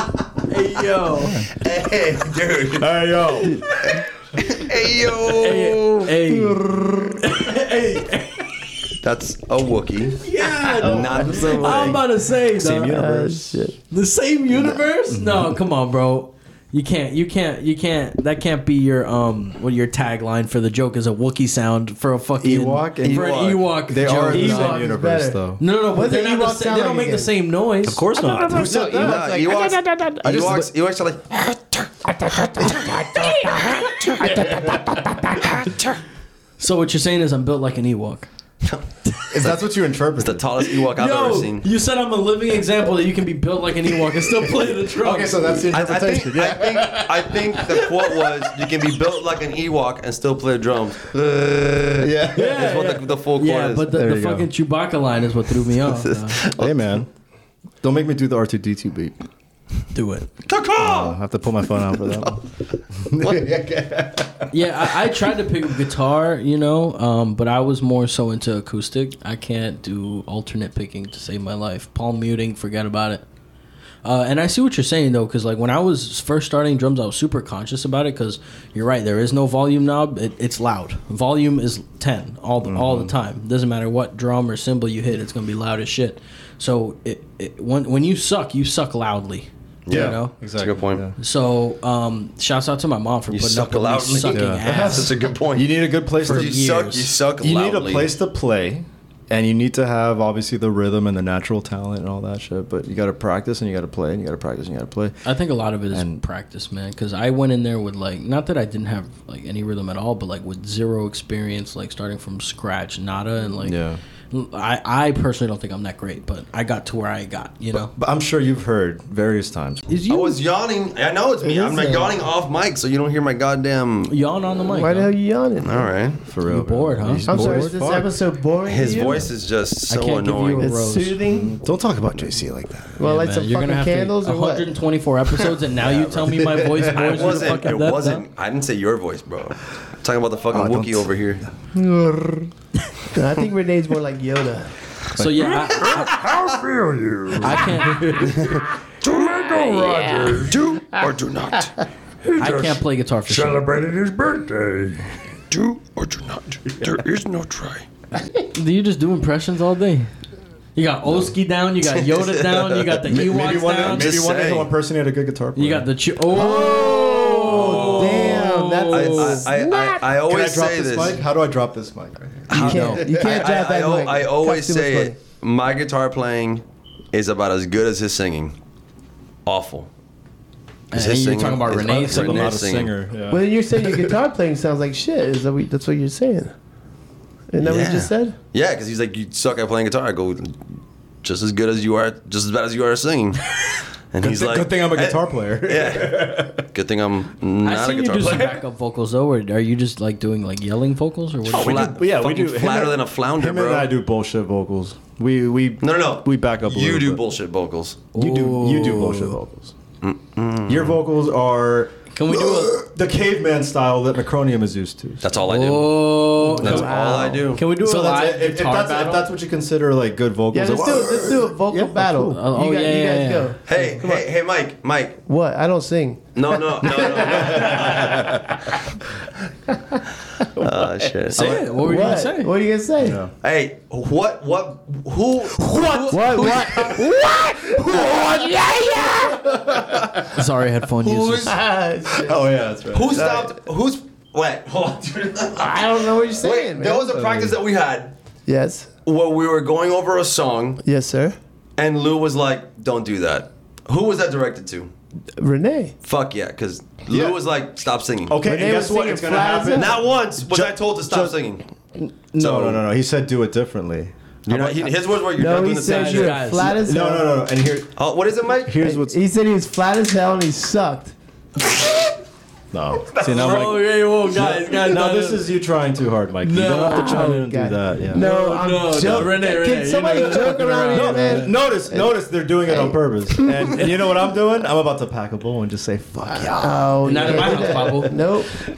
Hey, yo. Hey, dude. hey yo, Hey, yo. Oh. Hey. That's a Wookiee. Yeah. Not the I'm about to say, same Mm-hmm. dawg. Uh, universe. The same universe? No, come on, bro. You can't, you can't, you can't. That can't be your um, what your tagline for the joke is a Wookiee sound for a fucking Ewok and- for an Ewok. They joke. are in the Ewok. same is universe, better. though. No, no, no. But What they're does not the Ewok same, sound they don't like make the again? same noise. Of course not. Who said that? like- Ewoks, Ewoks, Ewoks are like, So what you're saying is I'm built like an Ewok. If that's what you interpret, the tallest Ewok I've ever Yo, seen. you said I'm a living example that you can be built like an Ewok and still play the drum. Okay, so that's the I, I think, interpretation. I think I think the quote was you can be built like an Ewok and still play drums. Uh, yeah. is what the, the full quote yeah, is. but the, There the you go. fucking Chewbacca line is what threw me off. uh, Hey man, don't make me do the R two D two beat. do it. I'll have to pull my phone out for that. one. Yeah, I, I tried to pick up guitar, you know, um, but I was more so into acoustic. I can't do alternate picking to save my life. Palm muting, forget about it. Uh, and I see what you're saying though, because like when I was first starting drums, I was super conscious about it. Because you're right, there is no volume knob. It, it's loud. Volume is ten all the, all the time. Doesn't matter what drum or cymbal you hit, it's gonna be loud as shit. So it, it when when you suck, you suck loudly. Yeah. You know. That's a good point. Yeah. So, um, shouts out to my mom for putting suck up with me loudly. sucking Yeah. ass. That's a good point. You need a good place For to. You suck. You years. suck. You need loudly. a place to play, and you need to have obviously the rhythm and the natural talent and all that shit. But you got to practice and you got to play and you got to practice and you got to play. I think a lot of it is And- practice, man. Because I went in there with like, not that I didn't have like any rhythm at all, but like with zero experience, like starting from scratch, nada, and like, Yeah. I I personally don't think I'm that great, but I got to where I got, you know. But I'm sure you've heard various times. Is I you was yawning. I know it's me. I'm like yawning off mic, so you don't hear my goddamn. yawn on the mic? Why the huh? hell you yawning? All right. For real, You bro. bored, huh? He's I'm sorry, bored is as this fuck. episode boring? to His you? voice is just so can't give you annoying. a It's Rose. soothing. Don't talk about JC like that. Well, light Mm, Man, some Uh, you're gonna fucking have to- candles or what? 124 episodes, and now you tell me my voice I bores you to wasn't. fucking It death, wasn't. I didn't say your voice, bro. I'm talking about the fucking Oh, don't Wookiee s- over here. No, I think Renee's more like Yoda. huh? So yeah, I, How feel you? I, I can't Tomato Rogers Do or do not. I can't play guitar for sure. celebrated his birthday. Do or do not. There is no try. Do you just do impressions all day? You got Oski down, you got Yoda down, you got the Maybe Ewoks one, down, maybe one day saying. he'll impersonate a good guitar player. you got the ch- oh, damn, that's- I, Oh. I, I, I, I Can I always drop say this, this. mic? How do I drop this mic? Right here? You can't, you can't I, drive I, that al- mic. I Costs always too much say money. it. My guitar playing is about as good as his singing. Awful. And his you're singing- talking about his Renee other singing. I'm Renee not a singer. yeah. Well, you're saying your guitar playing sounds like shit. Is that what, that's what you're saying? Isn't that what Yeah. you just said? Yeah, because he's like, you suck at playing guitar. I go, just as good as you are, just as bad as you are at singing. And he's Good like, thing I'm a "Eh, guitar player. Good thing I'm I not a see you guitar do some player. backup vocals though. Or are you just like doing like yelling vocals or what? Oh, do you flat- But yeah, we fucking do. him flatter and- than a flounder, him bro. and I do bullshit vocals. We we No, no, no. We back up. A you little do bit. bullshit vocals. You do you do bullshit vocals. Your vocals are Can we do a? the caveman style that Macronium is used to. That's all I do. Oh, That's all I do. Can we do a so that's, live if, if guitar that's, if battle? that's what you consider like good vocals. Yeah, let's like, do, let's do a vocal battle. Oh, oh, you guys, yeah, you yeah, guys yeah. go. Hey, hey, hey, Mike, Mike. What? I don't sing. No, no, no, no. no. oh shit. Say it. What were you gonna What? say? What are you gonna say? Hey, what, what, who, what? What? What? Sorry, headphone users. Ah, shit. Oh yeah, that's right. Who stopped? Who's what? Hold on, dude. I don't know what you're saying. Wait, man. there was a practice that we had yes. where we were going over a song, Yes, sir. and Lou was like, "Don't do that." Who was that directed to? Renee. Fuck yeah, because Lou Yeah. was like, "Stop singing." Okay, Renee and was guess what? singing It's gonna flat as happen. hell. Not once was Ju- I told to stop ju- singing. No, no, no, no. He said do it differently. You're not, he, his words were, "You're not No, doing he the same said same you were guys. flat as No, hell. no, no, no. And here, Oh, what is it, Mike? here's what's He said he was flat as hell and he sucked. no. See, now I'm Oh, like, yeah, whoa, guys, guys, no, this is you trying too hard, Mike. You don't have to try No. and do Okay. that. Yeah. No, No, I'm no, no, joking. Renee, Renee, Can somebody you know- joke around No, here, man? Notice, notice they're doing it on purpose. And, and you know what I'm doing? I'm about to pack a bowl and just say, fuck yeah. Oh, Not in yeah. my house, Pablo. Nope.